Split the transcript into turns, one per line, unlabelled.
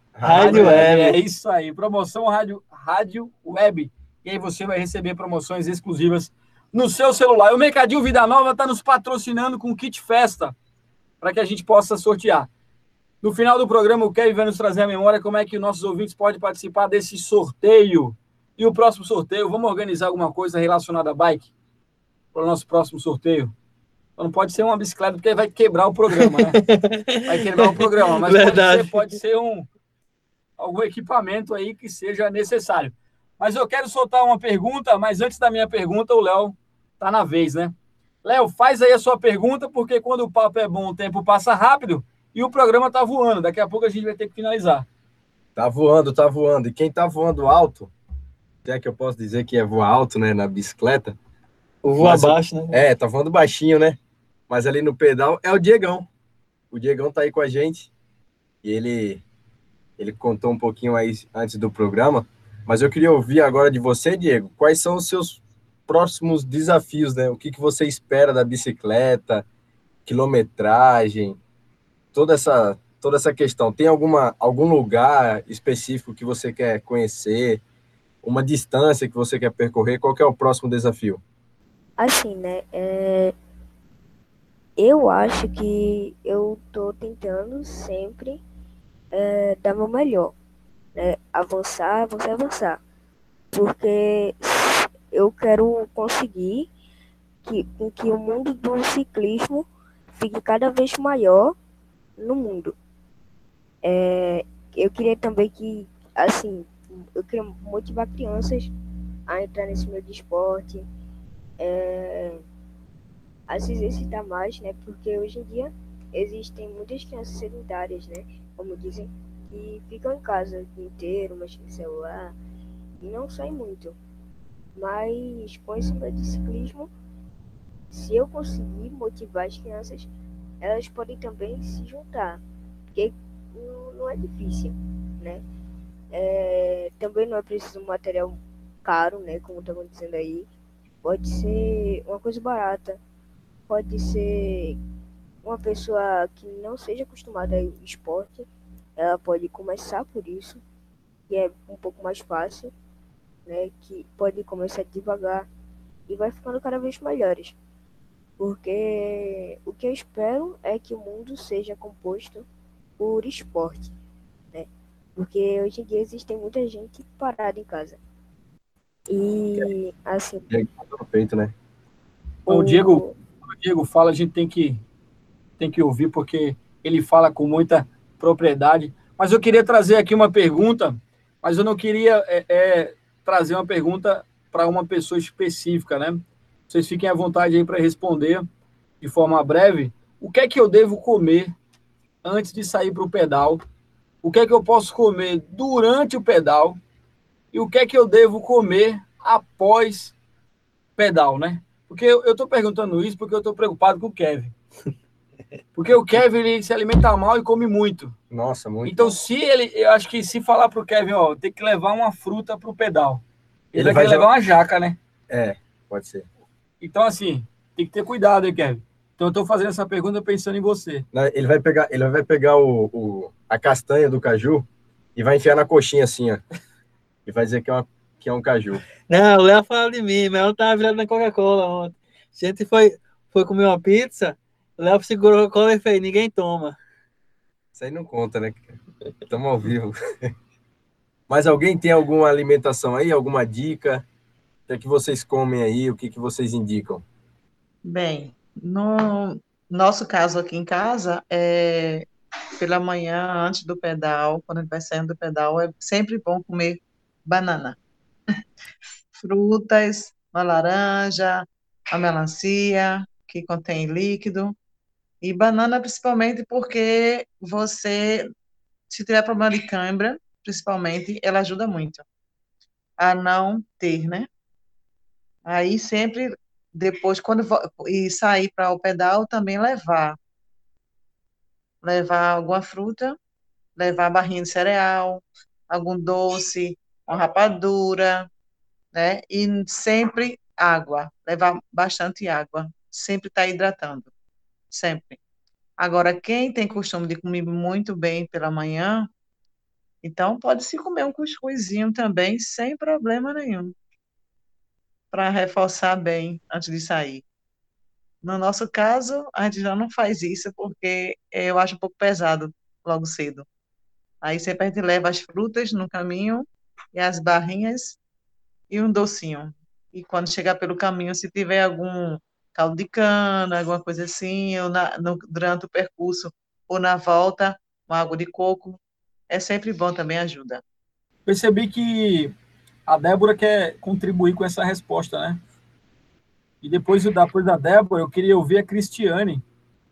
Rádio, Rádio Web.
É isso aí. Promoção Rádio, Rádio Web e aí você vai receber promoções exclusivas no seu celular. O Mercadinho Vida Nova está nos patrocinando com kit festa para que a gente possa sortear. No final do programa, o Kevin vai nos trazer a memória como é que nossos ouvintes podem participar desse sorteio. E o próximo sorteio, vamos organizar alguma coisa relacionada a bike para o nosso próximo sorteio. Não pode ser uma bicicleta, porque vai quebrar o programa, né? Vai quebrar o programa, mas pode ser, pode ser um, algum equipamento aí que seja necessário. Mas eu quero soltar uma pergunta, mas antes da minha pergunta, o Léo tá na vez, né? Léo, faz aí a sua pergunta, porque quando o papo é bom, o tempo passa rápido e o programa tá voando. Daqui a pouco a gente vai ter que finalizar.
Tá voando, tá voando. E quem tá voando alto se é que eu posso dizer que é voar alto, né, na bicicleta.
Voa abaixo, né?
É, tá voando baixinho, né? Mas ali no pedal é o Diegão. O Diegão tá aí com a gente. E ele, ele contou um pouquinho aí antes do programa. Mas eu queria ouvir agora de você, Diego, quais são os seus próximos desafios, né? O que, que você espera da bicicleta, quilometragem, toda essa, toda essa questão. Tem alguma, algum lugar específico que você quer conhecer? Uma distância que você quer percorrer? Qual que é o próximo desafio?
Assim, né? É... Eu acho que eu tô tentando sempre é, dar meu melhor. Né? Avançar, avançar, avançar. Porque eu quero conseguir que, que o mundo do ciclismo fique cada vez maior no mundo. É, eu queria também que, assim, eu queria motivar crianças a entrar nesse meio de esporte, é, a se exercitar mais, né? Porque hoje em dia existem muitas crianças sedentárias, né? Como dizem, que ficam em casa o dia inteiro, mexendo celular e não saem muito. Mas com esse meio de ciclismo, se eu conseguir motivar as crianças, elas podem também se juntar, porque não é difícil, né? É, também não é preciso um material caro, né? Como estavam dizendo aí. Pode ser uma coisa barata, pode ser uma pessoa que não seja acostumada ao esporte, ela pode começar por isso, que é um pouco mais fácil né, que pode começar devagar e vai ficando cada vez melhores. Porque o que eu espero é que o mundo seja composto por esporte, né? Porque hoje em dia existe muita gente parada em casa. E assim.
Perfeito, né?
O Diego, o Diego fala, a gente tem que tem que ouvir porque ele fala com muita propriedade. Mas eu queria trazer aqui uma pergunta, mas eu não queria é, é, trazer uma pergunta para uma pessoa específica, né? Vocês fiquem à vontade aí para responder de forma breve. O que é que eu devo comer antes de sair para o pedal? O que é que eu posso comer durante o pedal? E o que é que eu devo comer após pedal, né? Porque eu estou perguntando isso porque eu estou preocupado com o Kevin. Porque o Kevin ele se alimenta mal e come muito.
Nossa, muito.
Então, se ele, eu acho que se falar pro Kevin, ó, tem que levar uma fruta pro pedal. Ele, ele vai, vai levar uma jaca, né?
É, pode ser.
Então, assim, tem que ter cuidado, hein, Kevin? Então, eu tô fazendo essa pergunta pensando em você.
Ele vai pegar, ele vai pegar o, o a castanha do caju e vai enfiar na coxinha assim, ó. E vai dizer que é, uma, que é um caju.
Não, o Léo fala de mim, mas eu tava virado na Coca-Cola ontem. A gente foi, foi comer uma pizza, Léo segurou a cola e fez, ninguém toma.
Isso aí não conta, né? Estamos ao vivo. Mas alguém tem alguma alimentação aí, alguma dica? O que é que vocês comem aí? O que, que vocês indicam?
Bem, no nosso caso aqui em casa, é, pela manhã, antes do pedal, quando a gente vai saindo do pedal, é sempre bom comer banana. Frutas, uma laranja, a melancia, que contém líquido, e banana, principalmente, porque você, se tiver problema de cãibra, principalmente, ela ajuda muito a não ter, né? Aí sempre, depois, quando e sair para o pedal, também levar. Levar alguma fruta, levar barrinha de cereal, algum doce, uma rapadura, né? E sempre água, levar bastante água, sempre estar tá hidratando sempre. Agora, quem tem costume de comer muito bem pela manhã, então pode-se comer um cuscuzinho também, sem problema nenhum, para reforçar bem antes de sair. No nosso caso, a gente já não faz isso porque eu acho um pouco pesado logo cedo. Aí sempre a gente leva as frutas no caminho e as barrinhas e um docinho. E quando chegar pelo caminho, se tiver algum caldo de cana, alguma coisa assim, ou na, no, durante o percurso, ou na volta, uma água de coco. É sempre bom também, ajuda.
Percebi que a Débora quer contribuir com essa resposta, né? E depois, depois da Débora, eu queria ouvir a Cristiane.